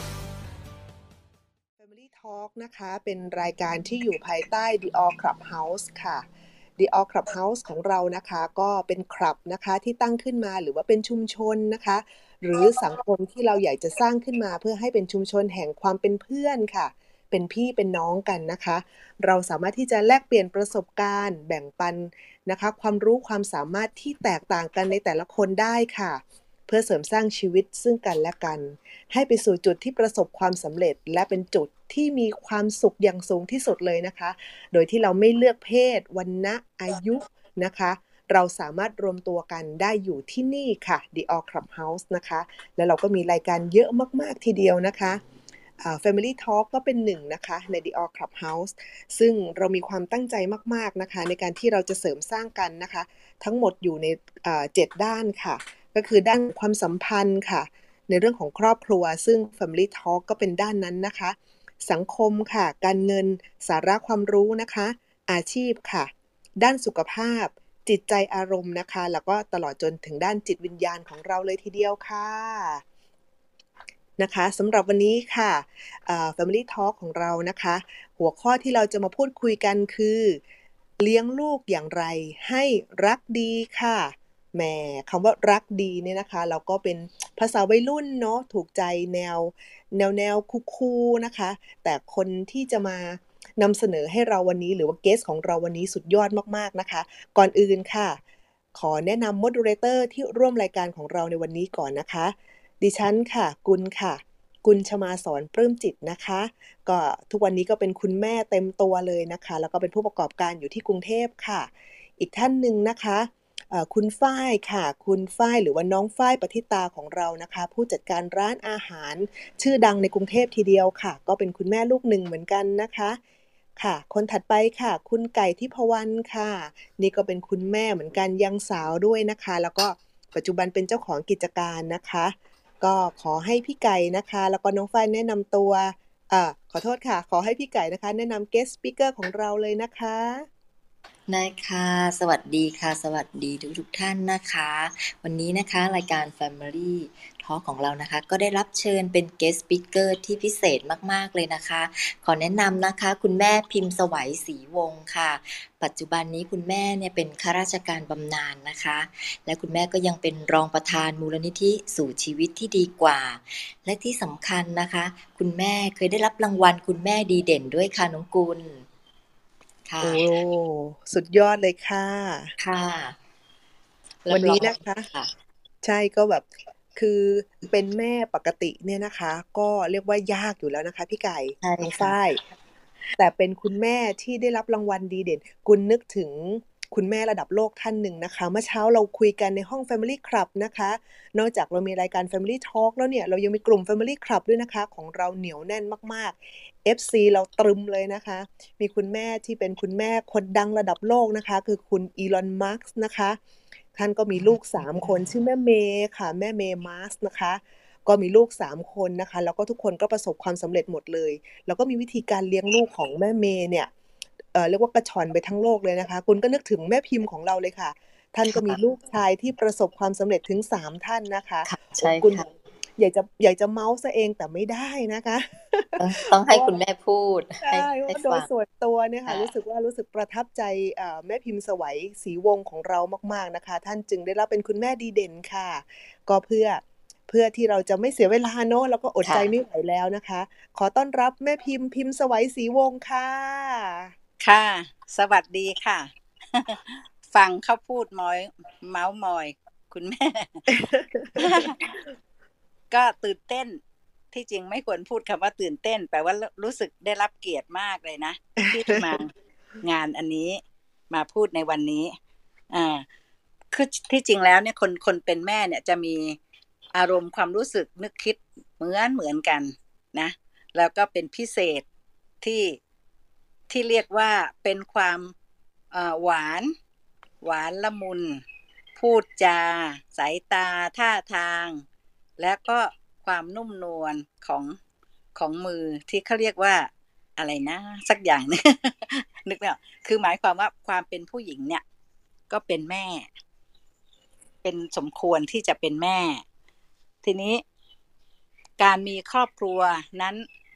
Family Talk นะคะ เป็นรายการที่อยู่ภายใต้ The All Clubhouse ค่ะ The All Clubhouse ของเรานะคะ ก็เป็นคลับนะคะที่ตั้งขึ้นมาหรือว่าเป็นชุมชนนะคะ หรือสังคมที่เราอยากจะสร้างขึ้นมา เพื่อให้เป็นชุมชนแห่งความเป็นเพื่อนค่ะ เป็นพี่เป็นน้องกันนะคะ เราสามารถที่จะแลกเปลี่ยนประสบการณ์ แบ่งปันนะคะ ความรู้ความสามารถที่แตกต่างกันในแต่ละคนได้ค่ะ เพื่อเสริมสร้างชีวิตซึ่งกันและกัน ให้ไปสู่จุดที่ประสบความสำเร็จ และเป็นจุดที่มีความสุขอย่างสูงที่สุดเลยนะคะ โดยที่เราไม่เลือกเพศวันณะอายุนะคะ เราสามารถรวมตัวกันได้อยู่ที่นี่ค่ะ The All Clubhouse นะคะ แล้วเราก็มีรายการเยอะมาก ๆ ทีเดียวนะคะ Family Talk ก็เป็นหนึ่งนะคะใน The All Clubhouse ซึ่งเรามีความตั้งใจมาก ๆ นะคะ ในการที่เราจะเสริมสร้างกันนะคะ ทั้งหมดอยู่ในเจ็ดด้านค่ะ ก็คือด้านความสัมพันธ์ค่ะ ในเรื่องของครอบครัว ซึ่ง Family Talk ก็เป็นด้านนั้นนะคะ สังคมค่ะ การเงิน สาระความรู้นะคะ อาชีพค่ะ ด้านสุขภาพ จิตใจอารมณ์นะคะ แล้วก็ตลอดจนถึงด้านจิตวิญญาณของเราเลยทีเดียวค่ะนะคะสำหรับวันนี้ค่ะ Family Talk ของเรานะคะ หัวข้อที่เราจะมาพูดคุยกันคือ เลี้ยงลูกอย่างไรให้รักดีค่ะแหมคำว่ารักดีเนี่ยนะคะ เราก็เป็นภาษาวัยรุ่นเนาะถูกใจแนว แนวแนวคูลๆนะคะ แต่คนที่จะมา นำเสนอให้เราวันนี้หรือว่าเกสของเราวันนี้สุดยอดมากๆนะคะ ก่อนอื่นค่ะ ขอแนะนำ moderator ที่ร่วมรายการของเราในวันนี้ก่อนนะคะ ดิฉันค่ะ กุลค่ะ กุลชมาสอนปลื้มจิตนะคะ ก็ทุกวันนี้ก็เป็นคุณแม่เต็มตัวเลยนะคะ แล้วก็เป็นผู้ประกอบการอยู่ที่กรุงเทพค่ะ อีกท่านหนึ่งนะคะคุณฝ้ายค่ะ คุณฝ้ายหรือว่าน้องฝ้ายปฏิตาของเรานะคะ ผู้จัดการร้านอาหาร ชื่อดังในกรุงเทพทีเดียวค่ะ ก็เป็นคุณแม่ลูกหนึ่งเหมือนกันนะคะ ค่ะ คนถัดไปค่ะ คุณไก่ทิพวรรณค่ะ นี่ก็เป็นคุณแม่เหมือนกันยังสาวด้วยนะคะ แล้วก็ปัจจุบันเป็นเจ้าของกิจการนะคะ ก็ขอให้พี่ไก่นะคะ แล้วก็น้องฝ้ายแนะนำตัวอ่อขอโทษค่ะ ขอให้พี่ไก่นะคะ แนะนำ guest speaker ของเราเลยนะคะ ได้ค่ะสวัสดีค่ะ สวัสดีทุกทุกท่านนะคะ วันนี้นะคะรายการ Family Talk ของเรานะคะ ก็ได้รับเชิญเป็น guest speaker ที่พิเศษมาก ๆ เลยนะคะ ขอแนะนำนะคะ คุณแม่พิมพ์สวัยศรีวงศ์ค่ะ ปัจจุบันนี้คุณแม่เนี่ยเป็นข้าราชการบำนาญนะคะ และคุณแม่ก็ยังเป็นรองประธานมูลนิธิสู่ชีวิตที่ดีกว่า และที่สำคัญนะคะ คุณแม่เคยได้รับรางวัลคุณแม่ดีเด่นด้วยค่ะน้องกุล ค่ะโอ้สุดยอดเลยค่ะ ค่ะ วันนี้รับรองนะคะค่ะใช่ก็แบบคือเป็นแม่ปกติเนี่ยนะคะ ก็เรียกว่ายากอยู่แล้วนะคะ พี่ไก่ใช่น้องค่ะฝ้ายแต่เป็นคุณแม่ที่ได้รับรางวัลดีเด่นกุลนึกถึงคุณแม่ระดับโลกท่านหนึ่งนะคะ เมื่อเช้าเราคุยกันในห้อง Family Club นะคะ นอกจากเรามีรายการ Family Talk แล้วเนี่ย เรายังมีกลุ่ม Family Club ด้วยนะคะ ของเราเหนียวแน่นมาก ๆ FC เราตรึมเลยนะคะ มีคุณแม่ที่เป็นคุณแม่คนดังระดับโลกนะคะ คือคุณอีลอนมาร์กนะคะ ท่านก็มีลูก 3 คนชื่อแม่เมย์ค่ะ แม่เมย์มาร์สนะคะ ก็มีลูก 3 คนนะคะ แล้วก็ทุกคนก็ประสบความสำเร็จหมดเลย แล้วก็มีวิธีการเลี้ยงลูกของแม่เมย์เนี่ยเอ่อเรียกว่ากระชอนไปทั้งโลกเลยนะคะ คุณก็นึกถึงแม่พิมพ์ของเราเลยค่ะ ท่านก็มีลูกชายที่ประสบความสำเร็จถึง 3 ท่านนะคะค่ะใช่คุณค่ะ อยากจะอยากจะเมาส์ซะเองแต่ไม่ได้นะคะ ต้องต้องให้คุณแม่พูดให้ใช่เพให้ราะโดฟัยงส่วนตัวเนี่ยค่ะค่ะรู้สึกว่ารู้สึกประทับใจเอ่อแม่พิมพ์สวัยศรีวงศ์ของเรามาก ๆนะคะ ท่านจึงได้รับเป็นคุณแม่ดีเด่นค่ะ ก็เพื่อเพื่อที่เราจะไม่เสียเวลาเนอะแล้วก็อดใจค่ะไม่ไหวแล้วนะคะ ขอต้อนรับแม่พิมพ์พิมพ์สวัยศรีวงศ์ค่ะ ค่ะ สวัสดีค่ะ ฟังเขาพูดมอย เมาส์มอย คุณแม่ ก็ตื่นเต้นที่จริงไม่ควรพูดคำว่าตื่นเต้น แปลว่ารู้สึกได้รับเกียรติมากเลยนะ ที่มางานอันนี้มาพูดในวันนี้อ่าคือที่จริงแล้วเนี่ยคนคนเป็นแม่เนี่ยจะมีอารมณ์ความรู้สึกนึกคิดเหมือนเหมือนกันนะ แล้วก็เป็นพิเศษที่ที่เรียกว่าเป็นความเอ่อหวาน หวานละมุน พูดจา สายตาท่าทาง และก็ความนุ่มนวลของของมือที่เขาเรียกว่าอะไรนะสักอย่างนึงนึกไม่ออกคือหมายความว่าความเป็นผู้หญิงเนี่ย ก็เป็นแม่ เป็นสมควรที่จะเป็นแม่ ทีนี้การมีครอบครัวนั้น